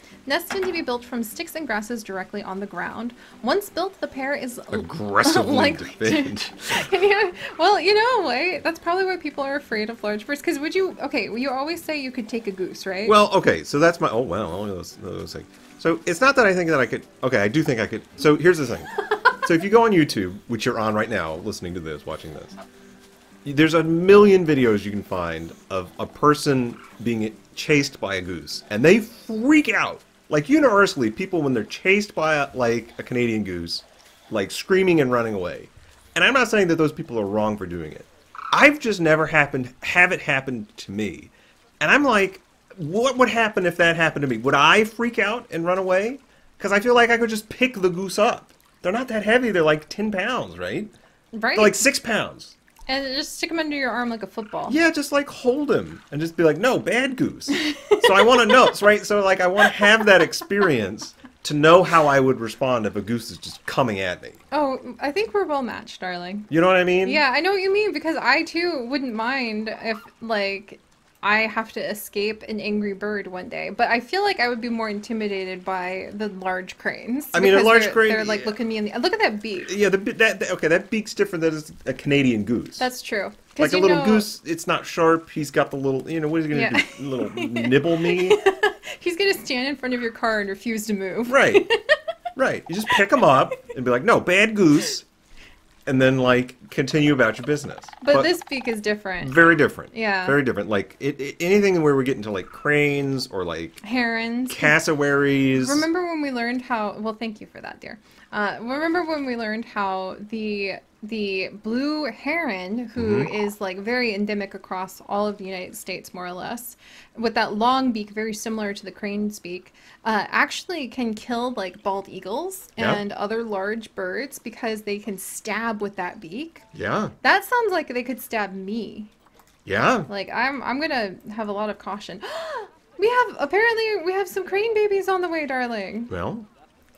Nests tend to be built from sticks and grasses directly on the ground. Once built, the pair is Aggressively likely to- defend. You- well, you know, right? That's probably why people are afraid of large birds. Because would you? Okay, you always say you could take a goose, right? Well, okay, so that's my. Oh, wow, of those, those things. So it's not that I think that I could. Okay, I do think I could. So here's the thing. so if you go on YouTube, which you're on right now, listening to this, watching this, there's a million videos you can find of a person being chased by a goose, and they freak out. Like universally, people when they're chased by a, like a Canadian goose, like screaming and running away. And I'm not saying that those people are wrong for doing it. I've just never happened have it happen to me. And I'm like, what would happen if that happened to me? Would I freak out and run away? Because I feel like I could just pick the goose up. They're not that heavy. They're like 10 pounds, right? right. They're like 6 pounds. And just stick him under your arm like a football. Yeah, just like hold him and just be like, no, bad goose. so I want to know, right? So like I want to have that experience to know how I would respond if a goose is just coming at me. Oh, I think we're well matched, darling. You know what I mean? Yeah, I know what you mean because I too wouldn't mind if like I have to escape an angry bird one day, but I feel like I would be more intimidated by the large cranes. I mean, a large they're, crane- They're like yeah. looking me in the look at that beak. Yeah, the, bi- that, that okay, that beak's different than a Canadian goose. That's true. like a little know- goose, it's not sharp. He's got the little, you know, what is he gonna Yeah. do? Little nibble me? He's gonna stand in front of your car and refuse to move. Right, right. You just pick him up and be like, no, bad goose, and then like continue about your business. But, this beak is different. very different. Yeah. very different. Like it, it, anything where we get into like cranes or like Herons. cassowaries. Remember when we learned how? Well, thank you for that, dear. Uh, remember when we learned how the the blue heron, who is Mm-hmm. like very endemic across all of the United States, more or less, with that long beak, very similar to the crane's beak, uh, actually can kill like bald eagles Yeah. and other large birds because they can stab with that beak. Yeah, That sounds like they could stab me. yeah. Like I'm I'm gonna have a lot of caution. we have apparently we have some crane babies on the way, darling. Well,